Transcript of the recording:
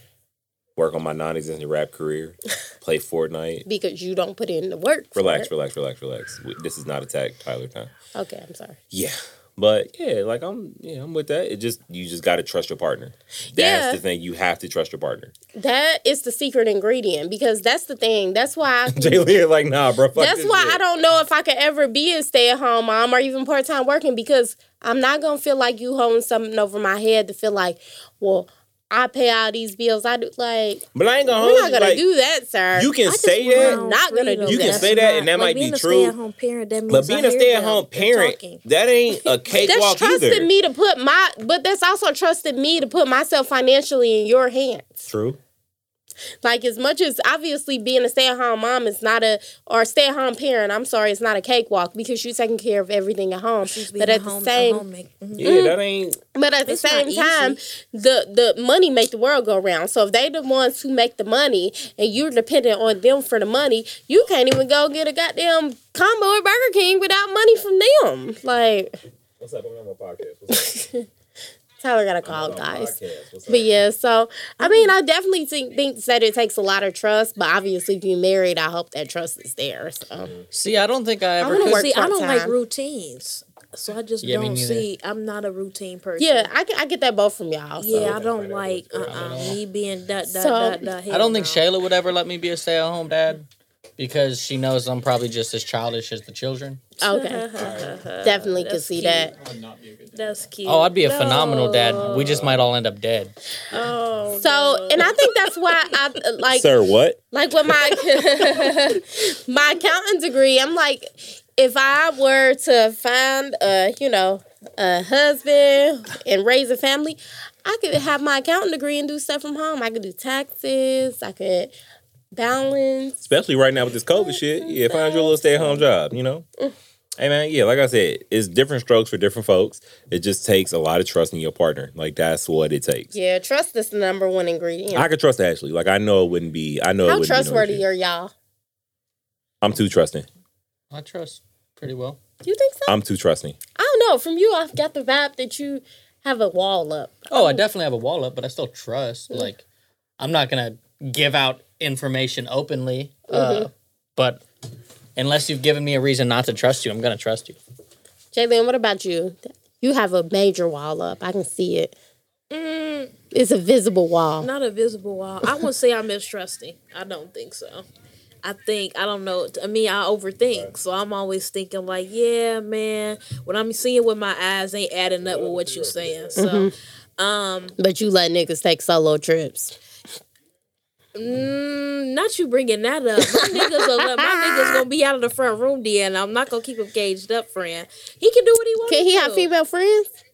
work on my non-existent rap career, play Fortnite. because you don't put in the work. for Relax, it. relax, relax, relax. We- This is not attack Tyler time. Okay, I'm sorry. Yeah, but yeah, like I'm, yeah, I'm with that. It just you just got to trust your partner. That's Yeah. the thing. You have to trust your partner. That is the secret ingredient because that's the thing. That's why. Jay Lee is like, nah, bro. Fuck that's this why shit. I don't know if I could ever be a stay at home mom or even part time working because I'm not gonna feel like you holding something over my head to feel like, well, I pay all these bills. I do like But I ain't gonna hold we're not you, gonna like, do that, sir. You can I just say want that. I'm not gonna do You can that. say that, and that might be being true. A stay-at-home parent, that means But being I a hear stay-at-home them. They're parent, talking. that ain't a cakewalk That's either. trusting me to put my, but that's also trusting me to put myself financially in your hands. True. Like as much as obviously being a stay at home mom is not a or stay at home parent, I'm sorry, it's not a cakewalk because you're taking care of everything at home. She's being But a at home, the same a homemaker. Mhm. Yeah, Mm-hmm. that ain't. but at the It's not same easy. time, the the money make the world go round. So if they the ones who make the money and you're dependent on them for the money, you can't even go get a goddamn combo at Burger King without money from them. Like What's up? I'm on my podcast. What's Tyler got a up? call, Oh, guys. Podcast. What's up? But yeah, so I mean, I definitely think, think that it takes a lot of trust. But obviously, if you're married, I hope that trust is there. So. See, I don't think I I ever. don't could- work see. I don't like part-time. routines, so I just Yeah, me don't neither. see. I'm not a routine person. Yeah, I, get- I get that both from y'all. so. yeah, I don't like uh, I uh, don't know. me being that. So, that, that, I don't think Shayla would ever let me be a stay-at-home dad because she knows I'm probably just as childish as the children. Okay, definitely could That's see cute. that. I would not be a good dad. That's cute. Oh, I'd be a phenomenal dad. We just might all end up dead. Oh, So, and I think that's why I uh, like Sir, what? like with my my accounting degree. I'm like, if I were to find a you know a husband and raise a family, I could have my accounting degree and do stuff from home. I could do taxes. I could balance. especially right now with this COVID shit. Yeah, find you a little stay at home job, you know? Hey man, yeah, like I said, it's different strokes for different folks. It just takes a lot of trust in your partner. Like that's what it takes. Yeah, trust is the number one ingredient. I could trust Ashley. Like I know it wouldn't be I know it How wouldn't be trustworthy no issue. are y'all? I'm too trusting. I trust pretty well. You think so? I'm too trusting. I don't know. From you, I've got the vibe that you have a wall up. Oh, I definitely have a wall up, but I still trust. Like, I'm not gonna give out information openly. Uh, but unless you've given me a reason not to trust you, I'm gonna trust you. Jalen, what about you? You have a major wall up. I can see it. Mm. It's a visible wall. not a visible wall. I wouldn't say I'm mistrusting. I don't think so. I think I don't know. To me, I overthink, so I'm always thinking like, yeah, man. What I'm seeing with my eyes ain't adding up with what you're saying. So, um, But you let niggas take solo trips. mm, not you bringing that up. My niggas, will let- my niggas gonna be out of the front room, then. I'm not gonna keep him caged up, friend. He can do what he wants. Can he have female friends?